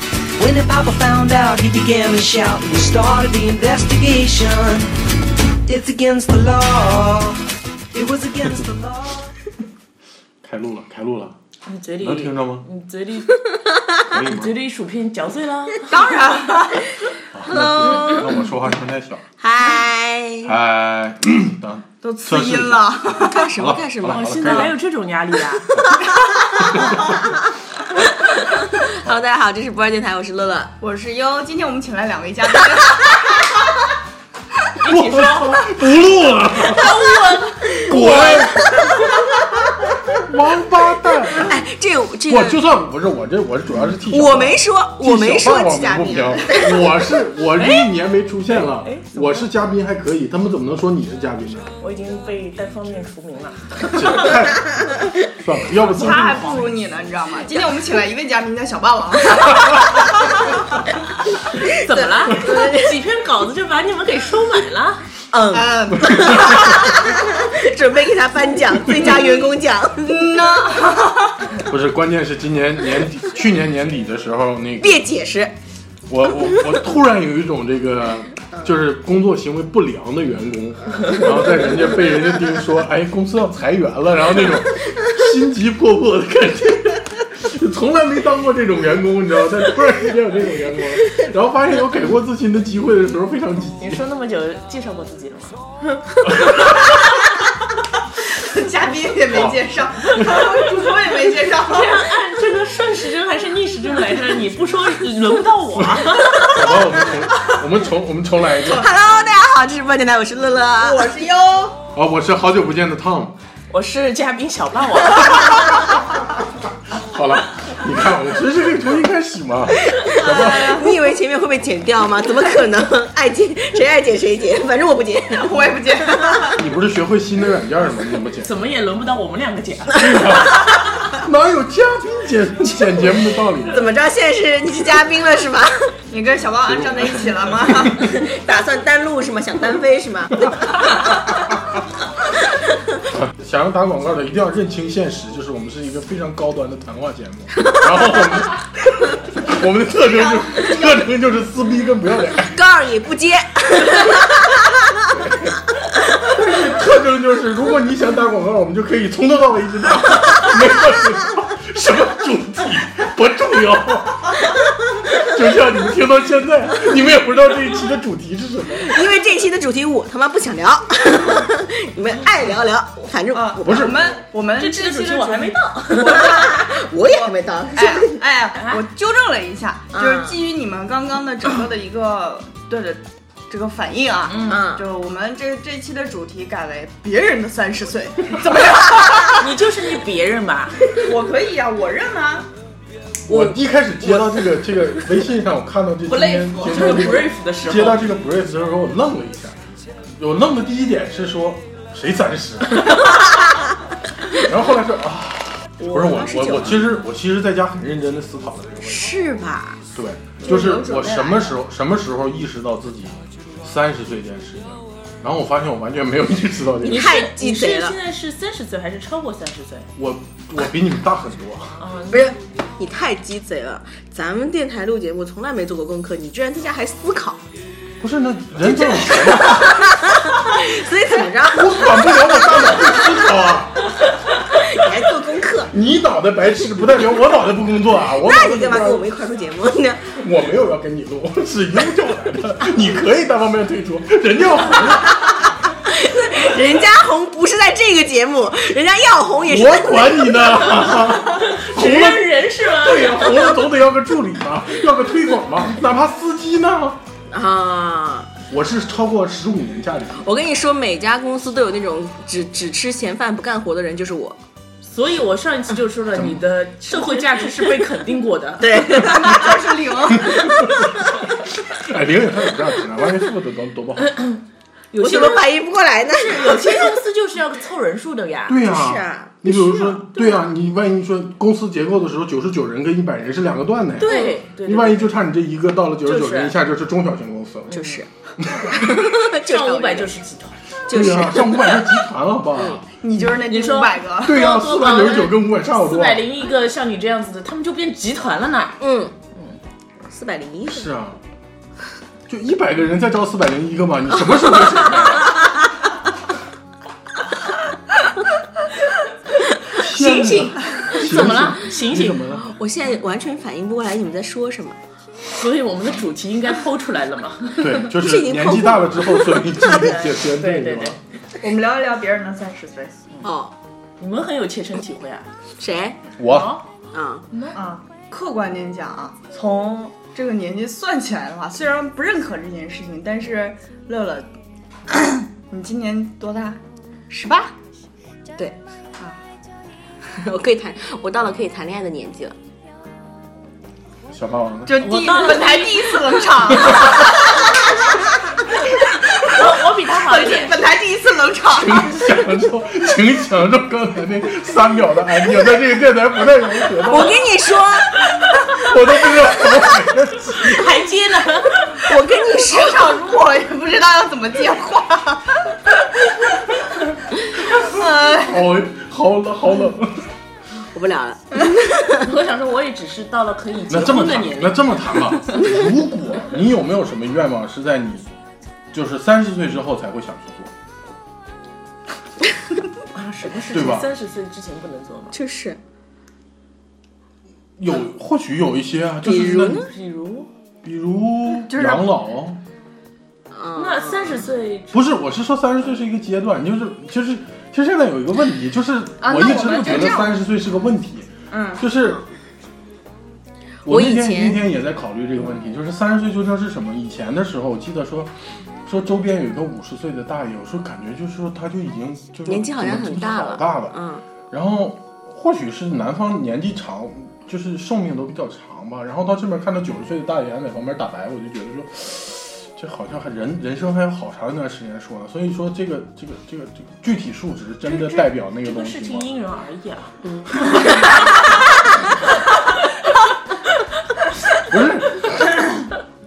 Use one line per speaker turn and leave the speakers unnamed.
When the papa found out, he began to shout and we started the investigation. It's against the law. It was against the law.
开录了，开录了，
你嘴里
能听着吗？
你嘴里
可以吗
嘴？里薯片嚼碎了，
当然，
那我说话声太小。
嗨，
哎，等
都次音了，
干什
好
么
了
干什
好
么
了？
哦，现在还有这种压力啊！
Hello，大家好，这是不二电台，我是乐乐。
我是优，今天我们请来两位嘉宾，
我不录了，滚！ 王八蛋！
哎，这个这
我就
个
算不是我这，我主要是替小
我
胖
没说，我没
替小
说
胖
嘉
我们不
宾，
平，我是我这一年没出现了，我是嘉宾还可以，他们怎么能说你是嘉宾呢？啊
我已经被单方面除名了。
算了，要不自己
他还不如你呢，你知道吗？今天我们请来一位嘉宾叫小霸王，
怎么了？ 几篇稿子就把你们给收买了？
嗯，
嗯，
准备给他颁奖，最佳员工奖。
不是，关键是今年年底，去年年底的时候，那个
别解释，嗯
我我我突然有一种这个就是工作行为不良的员工，然后在人家被人家盯说， 哎，公司要裁员了，然后那种心急迫迫的感觉，从来没当过这种员工，你知道吗？但突然之间有这种员工，然后发现有给过自己的机会的时候，非常积极。
你说那么久，介绍过自己了吗？
嘉宾也没介绍， 主播也没介绍，
这样按这个顺时针还是逆时针来着？你不说轮不到我。
好吧，我们重我们重我们重来一个
h e 大家好，这是不二电台，我是乐乐。
我是优，
啊！我是好久不见的 Tom。
我是嘉宾小霸王，
好了，你看我们随时可以重新开始嘛。
你以为前面会被剪掉吗？怎么可 能？爱剪谁爱剪谁剪，反正我不剪。
我也不介绍，
你不是学会新的软件了吗？你怎么剪？
怎么也轮不到我们两个讲。
哪有嘉宾剪剪节目的道理？
怎么着？现在是你是嘉宾了是 吧？
你跟小霸王站在一起了吗？
打算单录是吗？想单飞是 吗？
想要打广告的一定要认清现实，就是我们是一个非常高端的谈话节目，然后我们我们的特征就是特征就是撕逼跟不要脸，
告诉你不接，
特征就是如果你想打广告，我们就可以从头到尾一直打，没有什么什么主题不重要。就像你们听到现在，你们也不知道这一期的主题是什么。
因为这期的主题我他妈不想聊， 你们爱聊聊，反正
啊，
我
不是
我们我们
这期
期的
的
主哎
主
题
题我还没到。
我也还没到。
哎哎，我纠正了一下，就是
嗯
基于你们刚刚的整个的一个对的这个反应啊，
嗯
就是我们这这期的主题改为别人的三十岁，
你就是那别人吧？
我可以啊，我认啊，
我一开始接到这个这个微信上，我看到这今天
服
今
这个
天这个
brief 的时候
接到这个 brief 的时候，我愣了一下。我愣的第一点是说谁三 十，然后后来说啊，不是我我我其实我其实在家很认真的思考了这个问题，
是吧？
对，就是我什么时候什么时候意识到自己三十岁这件事情，然后我发现我完全没有意识到这
你
个，
是
太鸡
你是
贼了
现在是三十岁还是超过三十岁？
我我比你们大很多，
不是，你太鸡贼了。咱们电台录节目从来没做过功课，你居然在家还思考，
不是那人总有钱嘛，
所以怎么着？
我管不了我大脑会思考啊。
你还做功课？
你脑袋白痴不代表我脑袋不工作 啊！我
那你干嘛跟我们一块儿录节目呢？
我没有要跟你录， 是悠悠来的。你可以单方面退出，人家要红，
人家红不是在这个节目，人家要红也是在
我管你呢。 红了
认人是吗？
对呀，红了总得要个助理吧，要个推广吧，哪怕司机呢。
啊。
我是超过十五年驾龄，
我跟你说，每家公司都有那种只只吃闲饭不干活的人，就是我。
所以我上一期就说了，你的社会价值是被肯定过的。
对，
二十零，
哎，玲也太有价值了，万一富的多多不好。
有
我
些
怎
公
么反应不过来呢？
有些公司就是要凑人数的呀。
对呀、
是啊
你比如说，对呀、你万一说公司结构的时候，九十九人跟一百人是两个段的呀。
对
你
对对，
万一就差你这一个，到了九十
就
九
是
嗯
人，一下就是中小型公司了。
就是，
上五百就是是集团。嗯
就
对
是
啊
呀、上五百个集团了吧？
你就是那第
你说
五百个，
对呀、
多
四
多
百
忙
九十九跟五百差不
四
多。
百零一个像你这样子的，他们就变集团了呢。
嗯嗯，四百零一
是啊，就一百个人再招四百零一个嘛，你什么时候能想开？
醒醒，怎么了？
你
醒
怎么
醒！
了？
我现在完全反应不过来你们在说什么。
所以我们的主题应该剖出来了嘛？
对，就
这
是
已经
年纪大了之后，所以记忆也偏
对
对
对对
吧？
我们聊一聊别人的三十岁。
哦，
你们很有切身体会啊。
谁？
我
好，
啊、
啊，客观点讲啊，从这个年纪算起来的话，虽然不认可这件事情，但是乐乐， 你今年多大？十八。
对，我可以谈，我到了可以谈恋爱的年 纪了。
小霸王呢，
就第
我
一
当然
本台第一次冷场，
我我比他好一点
本。本台第一次冷场。
请享受，请享受刚才那三秒的安静，在这个电台不太容易得到，
我跟你说，
我都不知道怎么回事。
还接呢？
我跟你 说，
冷场如果也不知道要怎么接话。呃，
好好冷，好冷。
我不聊了。
我想说，我也只是到了可以结
那这么
婚的
谈
年，
那
龄。
这么谈吧， 如果你有没有什么愿望是在你就是三十岁之后才会想去做？
啊，什么事
对吧
情三十岁之前不能做吗？
就是，
有，或许有一些啊，就是
比如呢
比如，
比如
就是
养老。啊
嗯，
那三十岁
不是，我是说三十岁是一个阶段，就是就是，其实现在有一个问题，就是
啊
我
那
一
我
直
们
不
就
觉
这
得
样
三十岁是个问题，
嗯，
就是
我
那
以
天
前
那天也在考虑这个问题，就是三十岁究竟是什么？以前的时候，我记得说说周边有一个五十岁的大爷，我说感觉就是说他就已经就是
年纪好像
怎
很
么
大
就是好
了。
大了，
嗯，
然后或许是南方年纪长，就是寿命都比较长吧。然后到这边看到九十岁的大爷还在旁边打牌，我就觉得说，这好像还人人生还有好长一段时间说呢。所以说这个这个这个这个具体数值真的代表那
这
个
个
东
事
西
情
吗？
因人而异啊。
不是。